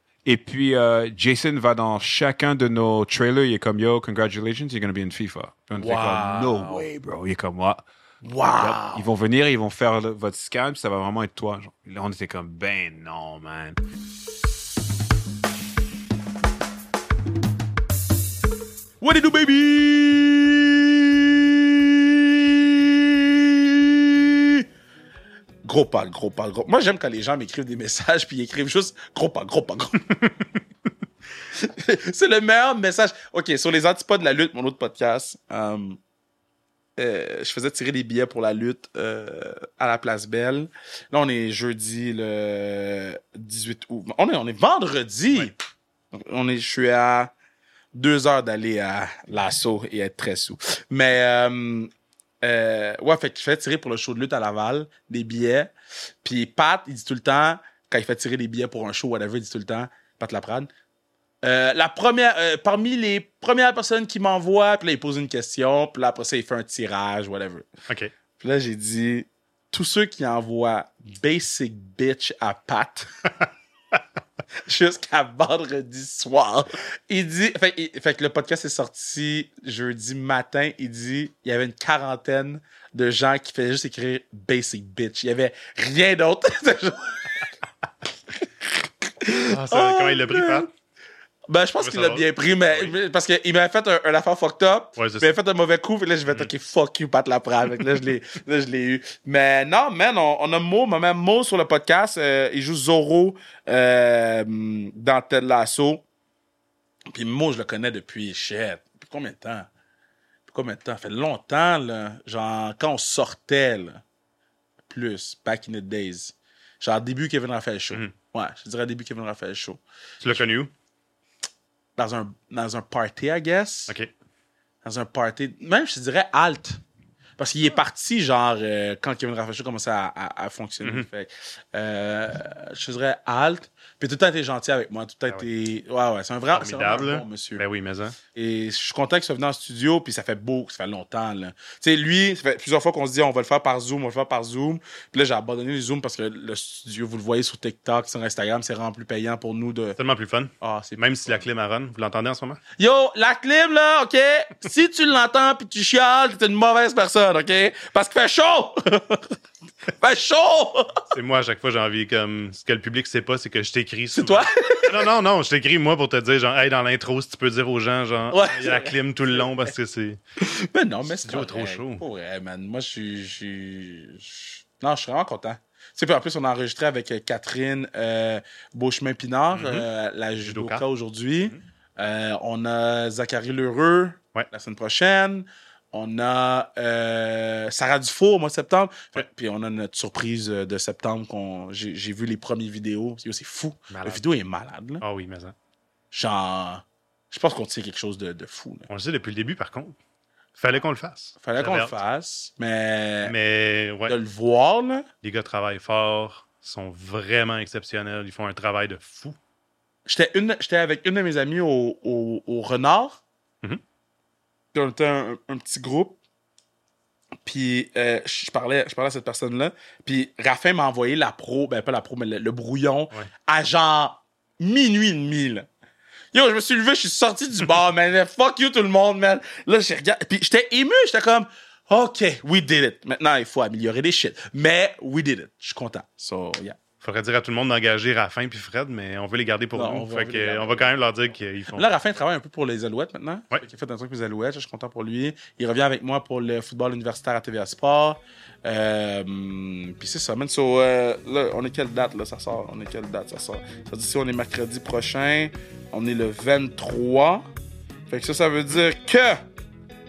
Et puis, euh, Jason va dans chacun de nos trailers. Il est comme, yo, congratulations, you're going to be in FIFA. Puis on fait Wow. Ah. comme, no way, bro. Il est comme, moi. Wow. Ils vont venir, ils vont faire le- votre scan, puis ça va vraiment être toi. Genre. Là, on était comme, ben non, man. What it do, baby? Gros pas, gros pas, gros. Moi, j'aime quand les gens m'écrivent des messages puis ils écrivent juste gros pas, gros pas, gros. C'est le meilleur message. OK, sur les antipodes de la lutte, mon autre podcast, euh, euh, je faisais tirer des billets pour la lutte euh, à la Place Belle. Là, on est jeudi le 18 août. On est, on est vendredi. On est, je suis à deux heures d'aller à l'assaut et être très sous. Mais euh, euh, ouais, fait que je fais tirer pour le show de lutte à Laval des billets. Puis Pat, il dit tout le temps, quand il fait tirer des billets pour un show, whatever, il dit tout le temps, Pat Laprade. Euh, la première, euh, parmi les premières personnes qui m'envoient, puis là, il pose une question, puis là, après ça, il fait un tirage, whatever. OK. Puis là, j'ai dit, tous ceux qui envoient Basic Bitch à Pat jusqu'à vendredi soir, il dit, fait, il- fait que le podcast est sorti jeudi matin, il dit, il y avait une quarantaine de gens qui faisaient juste écrire Basic Bitch. Il y avait rien d'autre. Ah, ça, Oh, comment il l'a pris, man. Pat? Ben, je pense Ah, Ça qu'il va, l'a ça va? bien pris, mais, Oui. mais- parce qu'il m'a fait un, un affaire fucked up. Ouais, il c'est m'a ça. Mm. fait un mauvais coup, et là, je vais être, OK, fuck you, Pat Laprade. Fait que là, je l'ai, là, je l'ai eu. Mais non, man, on, on a Mo, ma même Mo sur le podcast. euh, il joue Zoro euh, dans Ted Lasso. Puis Mo, je le connais depuis, shit, depuis combien de temps? Depuis combien de temps? Ça fait longtemps, là. Genre, quand on sortait, là, plus, back in the days. Genre, début Kevin Raphaël Show. Mhm. Ouais, je dirais début Kevin Raphaël Show Tu l'as connu où? dans un, dans un party, I guess. OK. Dans un party. Même, je te dirais, alt. Parce qu'il est parti, genre, euh, quand Kevin Raphaël Show commençait à, à- à fonctionner. Mm-hmm. Fait que, euh, je te dirais, alt. Puis tout le temps, été gentil avec moi. Tout le temps, Ah été. Ouais, ouais, c'est un vrai. c'est vraiment Formidable. un là. bon monsieur. Ben oui, mais ça. Et je suis content qu'il soit venu en studio, puis ça fait beau, ça fait longtemps. là. Tu sais, lui, ça fait plusieurs fois qu'on se dit on va le faire par Zoom, on va le faire par Zoom. Puis là, j'ai abandonné le Zoom parce que le studio, vous le voyez sur TikTok, sur Instagram, c'est vraiment plus payant pour nous de. Tellement plus fun. Ah, c'est Même si la clé marronne, vous l'entendez en ce moment? Yo, la clim, là, OK? Si tu l'entends puis tu chiales, t'es une mauvaise personne, OK? Parce qu'il fait chaud! fait chaud! C'est moi, à chaque fois, j'ai envie, comme, ce que le public sait pas, c'est que je t'écris. C'est toi? Non, non, non, je t'écris, moi, pour te dire, genre, hey, dans l'intro, si tu peux dire aux gens, genre, Ouais. il y a la clim tout le long parce que c'est. mais Ben non, mais c'est Studio correct. trop chaud. Pour vrai, man. Moi, je suis- je suis... je- Non, je suis vraiment content. Tu sais, puis en plus, on a enregistré avec euh, Catherine euh, Beauchemin-Pinard, euh, la Mm-hmm. Judoka. Mm-hmm. judoka aujourd'hui. Euh, on a Zachary Lheureux Ouais. la semaine prochaine. On a euh, Sarah Dufour au mois de septembre. Fait- Ouais. Puis on a notre surprise euh, de septembre. qu'on J'ai j'ai vu les premières vidéos. Yo, C'est fou. Malade. La vidéo est malade. là. Ah oui, mais ça. Genre, je pense qu'on tire quelque chose de, de fou. Là. On le sait depuis le début, par contre. Fallait qu'on le fasse. Fallait qu'on J'avais le hâte. fasse, mais, Mais, de ouais, le voir, là, les gars travaillent fort, sont vraiment exceptionnels, ils font un travail de fou. J'étais une- j'étais avec une de mes amies au, au, au Renard. Mhm. Puis on était un, un petit groupe. Puis euh, je parlais, je parlais à cette personne-là. Puis Raphaël m'a envoyé la pro, ben pas la pro, mais le, le brouillon Ouais. à genre minuit et demi. là. Yo, je me suis levé, je suis sorti du bar, man. Fuck you tout le monde, man. Là, j'ai regardé. Puis j'étais ému, j'étais comme, OK, we did it. Maintenant, il faut améliorer les shit. Mais we did it. Je suis content. So, yeah. Faudrait dire à tout le monde d'engager Raffin puis Fred, mais on veut les garder pour Non, on va- nous. on fait veut que, les garder. on va quand même leur dire qu'ils font. Là, Raphaël travaille un peu pour les Alouettes maintenant. Ouais. Il a fait un truc pour les Alouettes. Je suis content pour lui. Il revient avec moi pour le football universitaire à TVA Sport. Euh, Puis c'est ça, man. So, euh, là, on est quelle date, là, ça sort? On est quelle date, ça sort? Ça dit si on est mercredi prochain. On est le 23. Fait que ça, ça veut dire que...